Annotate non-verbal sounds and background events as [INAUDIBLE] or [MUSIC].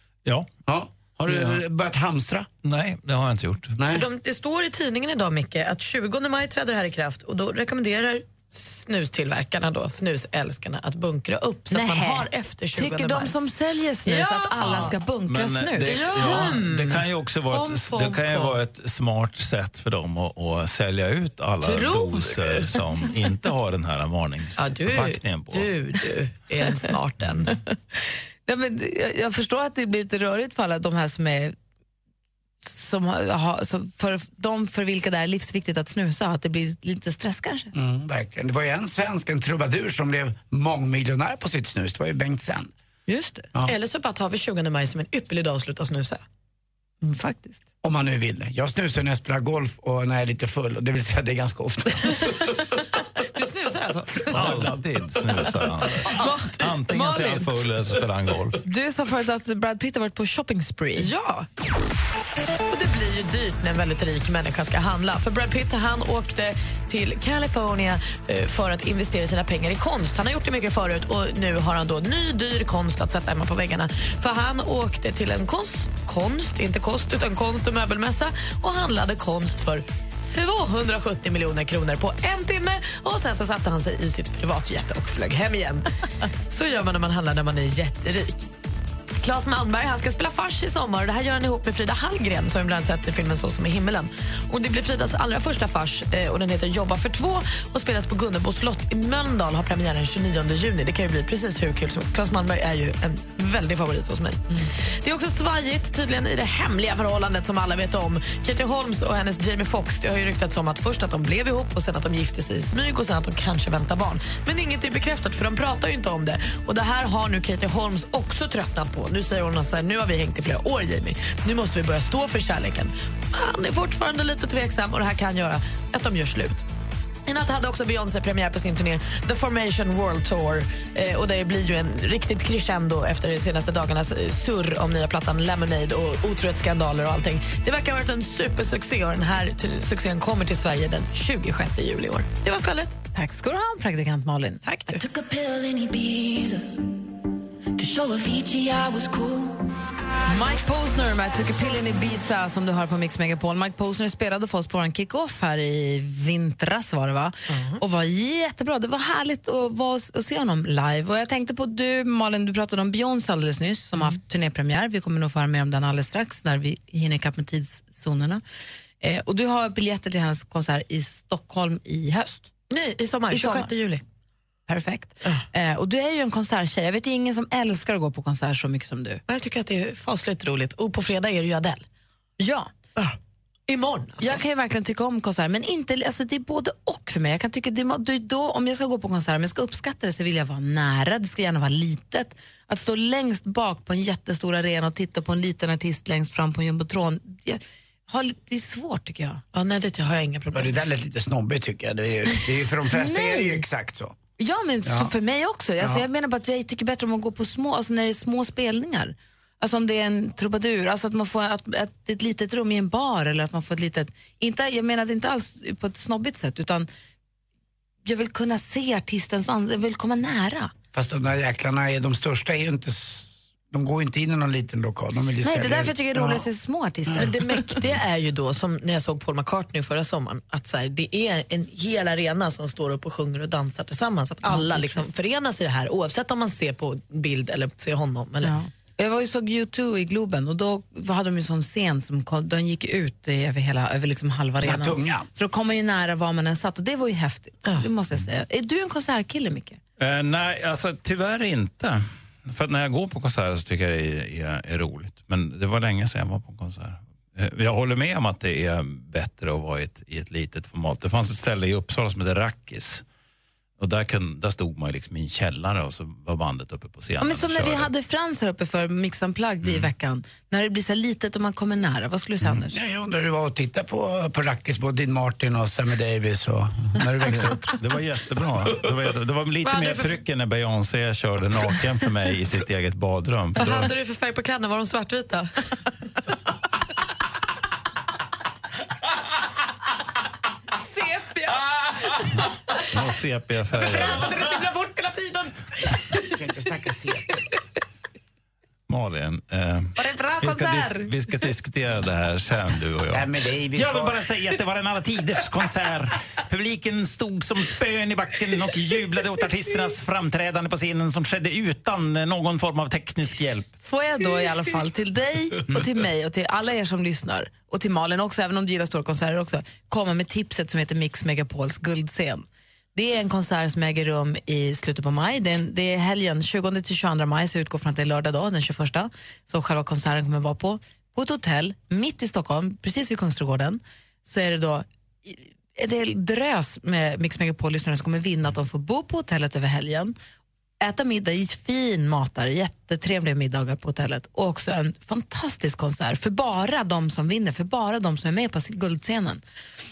Ja. ja. Har du Ja. börjat hamstra? Nej, det har jag inte gjort. För de, det står i tidningen idag, Micke, att 20 maj träder det här i kraft och då rekommenderar snustillverkarna, då, snusälskarna, att bunkra upp så att man Nähä. har efter 20 Tycker maj. de som säljer snus Ja. att alla ska bunkra Men, eh, snus? Det, ja, det kan ju också vara Pom, ett, pom, det kan ju pom. vara ett smart sätt för dem att, att sälja ut alla Tror du? doser som inte har den här varningsförpackningen på. Du, du, är en smart [LAUGHS] en. Ja, men jag, jag förstår att det blir lite rörigt för alla de här som är som har, har- som för de för vilka det är livsviktigt att snusa, att det blir lite stress kanske. Mm, verkligen. Det var ju en svensk, en trubadur, som blev mångmiljonär på sitt snus. Det var ju Bengt Sen. Just det. Ja. Eller så bara tar vi 20 maj som en ypperlig dag att sluta snusa. Mm, faktiskt. Om man nu vill det. Jag snusar när jag spelar golf och när jag är lite full, och det vill säga det är ganska ofta. Du snusar alltså? Alltid snusar [LAUGHS] han. Antingen så är han full eller så spelar han golf. Du sa förut att Brad Pitt har varit på shopping spree. Ja. Och det blir ju dyrt när en väldigt rik människa ska handla. För Brad Pitt han åkte till California eh, för att investera sina pengar i konst. Han har gjort det mycket förut och nu har han då ny dyr konst att sätta hemma på väggarna. För han åkte till en konst, konst inte kost utan konst och möbelmässa och handlade konst för 270 miljoner kronor på en timme och sen så satte han sig i sitt privatjet och flög hem igen. Så gör man när man handlar när man är jätterik. Claes Malmberg han ska spela fars i sommar. och Det här gör han ihop med Frida Hallgren som vi bland annat sett i filmen Så som i himmelen. Och det blir Fridas allra första fars eh, och den heter Jobba för två och spelas på Gunnebo slott i Mölndal. Har premiär den 29 juni. Det kan ju bli precis hur kul som Claes Malmberg är ju en väldig favorit hos mig. Det är också svajigt tydligen i det hemliga förhållandet som alla vet om. Katie Holmes och hennes Jamie Foxx. Det har ju ryktats om att först att de blev ihop och sen att de gifte sig i smyg och sen att de kanske väntar barn. Men inget är bekräftat för de pratar ju inte om det. Och det här har nu Katie Holmes också tröttnat på. Nu säger hon att så här, nu har vi hängt i flera år Jamie. Nu måste vi börja stå för kärleken. Han är fortfarande lite tveksam och det här kan göra att de gör slut. I natt hade också Beyoncé premiär på sin turné The Formation World Tour. Eh, och Det blir ju en riktigt crescendo efter de senaste dagarnas eh, surr om nya plattan Lemonade och otrohetsskandaler och allting. Det verkar ha varit en supersuccé och den här tu- succén kommer till Sverige den 26 juli i år. Det var skvallret. Tack ska du ha, praktikant Malin. Tack du. Took a pill in Ibiza to show Avicii I was cool. Mike Posner med Took a pill in Ibiza som du hör på Mix Megapol. Mike Posner spelade för oss på vår kick-off här i vintras var det va? Mhm. Och var jättebra. Det var härligt att, vara, att se honom live. Och jag tänkte på du Malin, du pratade om Beyoncé alldeles nyss som har Mm. haft turnépremiär. Vi kommer nog få höra mer om den alldeles strax när vi hinner ikapp med tidszonerna. Eh, och du har biljetter till hennes konsert i Stockholm i höst. Nej, i sommar. I sommar. 26 juli. perfekt. Ah. Eh, och du är ju en konserttjej. Jag vet ju ingen som älskar att gå på konsert så mycket som du. Jag tycker att det är fasligt roligt. Och på fredag är det ju Adele. Ah. Ja. Imorgon. Alltså. Jag kan ju verkligen tycka om konserter, men inte, alltså, det är både och för mig. Jag kan tycka, det, må- det, då, om jag ska gå på konsert, om jag ska uppskatta det så vill jag vara nära, det ska gärna vara litet. Att stå längst bak på en jättestor arena och titta på en liten artist längst fram på en jumbotron, jag har lite, det är svårt tycker jag. Ja, nej, det har jag inga Ja, problem det där lät lite snobbigt tycker jag. Det är ju, det är ju för de flesta är det ju exakt så. Ja, men Ja. Så för mig också. Alltså, Ja. Jag menar bara att jag tycker bättre om att gå på små, alltså när det är små spelningar. Alltså om det är en trubadur, alltså att man får att, att ett litet rum i en bar eller att man får ett litet, inte, jag menar det inte alls på ett snobbigt sätt utan jag vill kunna se artistens ansikte, jag vill komma nära. Fast de där jäklarna, är, de största är ju inte, s- de går ju inte in i någon liten lokal. De vill ju Nej, det är sälja därför ut. jag tycker det är roligt att se små artister. Men det mäktiga är ju då, som när jag såg Paul McCartney förra sommaren, att så här, det är en hel arena som står upp och sjunger och dansar tillsammans. Att alla liksom förenas i det här, oavsett om man ser på bild eller ser honom. Eller. Ja. Jag var ju såg U2 i Globen och då hade de ju en sån scen som kom, den gick ut eh, över, hela, över liksom halva Så här arenan. tunga. Så då kom man ju nära var man än satt och det var ju häftigt. Det måste jag säga. Är du en konsertkille, Micke? Eh, nej, alltså tyvärr inte. För att när jag går på konserter så tycker jag det är, är, är roligt. Men det var länge sedan jag var på en konsert. Eh, Jag håller med om att det är bättre att vara i ett, i ett litet format. Det fanns ett ställe i Uppsala som hette Rackis. Och där, kunde, där stod man ju liksom i en källare och så var bandet uppe på scenen. Ja, men som och när vi körde. hade Frans här uppe för Mix Unplugged i veckan. När det blir så här litet och man kommer nära. Vad skulle du säga Anders? Ja, jag undrar hur det var att titta på, på Rackis, på Dean Martin och Sammy Davis och när du växte upp. Det var jättebra. Det var, jätte- det var lite hade mer du för- tryck än när Beyoncé körde naken för mig i sitt eget badrum. För Vad då, hade du för färg på kläderna? Var [LAUGHS] de svartvita? Sepia! Ah! någon sepia-färg. du fibblar bort hela tiden? Jag kan inte snacka CP. Malin, eh, det bra vi, ska konsert? dis- vi ska diskutera det här sen du och jag. Sammy Davis Jag vill var- bara säga att det var en alla tiders konsert. Publiken stod som spön i backen och jublade åt artisternas framträdande på scenen som skedde utan eh, någon form av teknisk hjälp. Får jag då i alla fall till dig och till mig och till alla er som lyssnar och till Malin också, även om du gillar stora konserter också, komma med tipset som heter Mix Megapols guldscen. Det är en konsert som äger rum i slutet på maj. Det är, en, det är helgen 20-22 maj, så jag utgår från att det är lördag dag, den 21, som själva konserten kommer vara på. På ett hotell mitt i Stockholm, precis vid Kungsträdgården, så är det då i- det är drös med Mix Megapol-lyssnare som kommer vinna att de får bo på hotellet över helgen äta middag i fin mat där, jättetrevliga middagar på hotellet och också en fantastisk konsert för bara de som vinner, för bara de som är med på guldscenen.